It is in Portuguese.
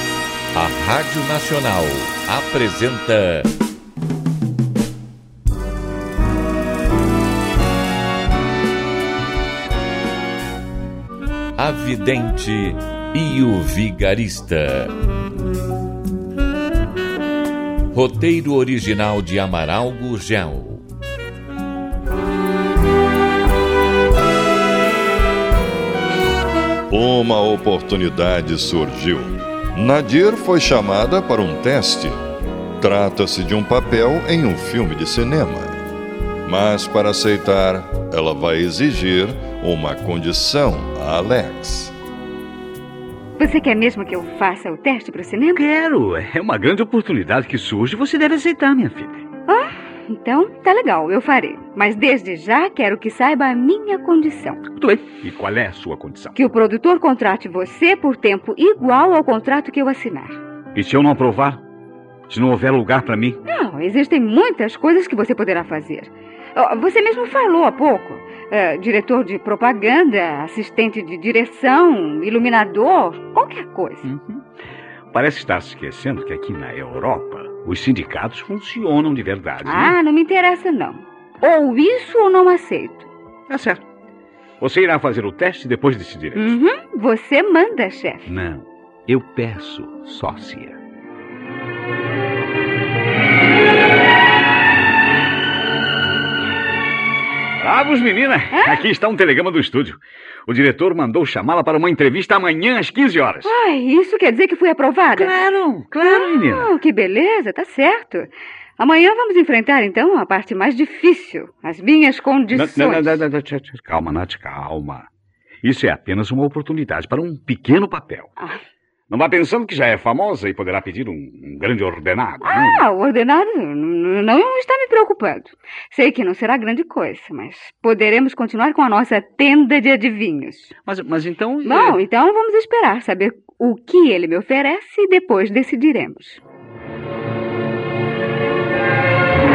A Rádio Nacional apresenta. A Vidente e o Vigarista. Roteiro original de Amaral Gurgel. Uma oportunidade surgiu. Nadir foi chamada para um teste. Trata-se de um papel em um filme de cinema. Mas para aceitar, ela vai exigir uma condição a Alex. Você quer mesmo que eu faça o teste para o cinema? Quero. É uma grande oportunidade que surge. Você deve aceitar, minha filha. Ah, então tá legal, eu farei. Mas desde já quero que saiba a minha condição: Muito bem. E qual é a sua condição? que o produtor contrate você por tempo igual ao contrato que eu assinar. E se eu não aprovar? Se não houver lugar para mim? Não, existem muitas coisas que você poderá fazer. Ó, Você mesmo falou há pouco. eh, diretor de propaganda, assistente de direção, iluminador, qualquer coisa. Parece estar se esquecendo que aqui na Europa os sindicatos funcionam de verdade. né? Ah, não me interessa não. Ou isso ou não aceito. Tá certo. Você irá fazer o teste e depois decidiremos. Uhum, você manda, chefe. Não, eu peço sócia. Bravos, menina! Aqui está um telegrama do estúdio. O diretor mandou chamá-la para uma entrevista amanhã às 15 horas. Ai, Ah, isso quer dizer que fui aprovada? Ah, Claro, claro, menina. Oh, que beleza, tá certo. Amanhã vamos enfrentar, então, a parte mais difícil. As minhas condições. Não, não, não, não, não, tch, tch, Calma, Nath, calma. Isso é apenas uma oportunidade para um pequeno papel. Ah. Não vá pensando que já é famosa e poderá pedir um, um grande ordenado. né? Ah, o ordenado n- n- não está me preocupando. Sei que não será grande coisa, mas poderemos continuar com a nossa tenda de adivinhos. Mas, mas então. Bom, então vamos esperar saber o que ele me oferece e depois decidiremos.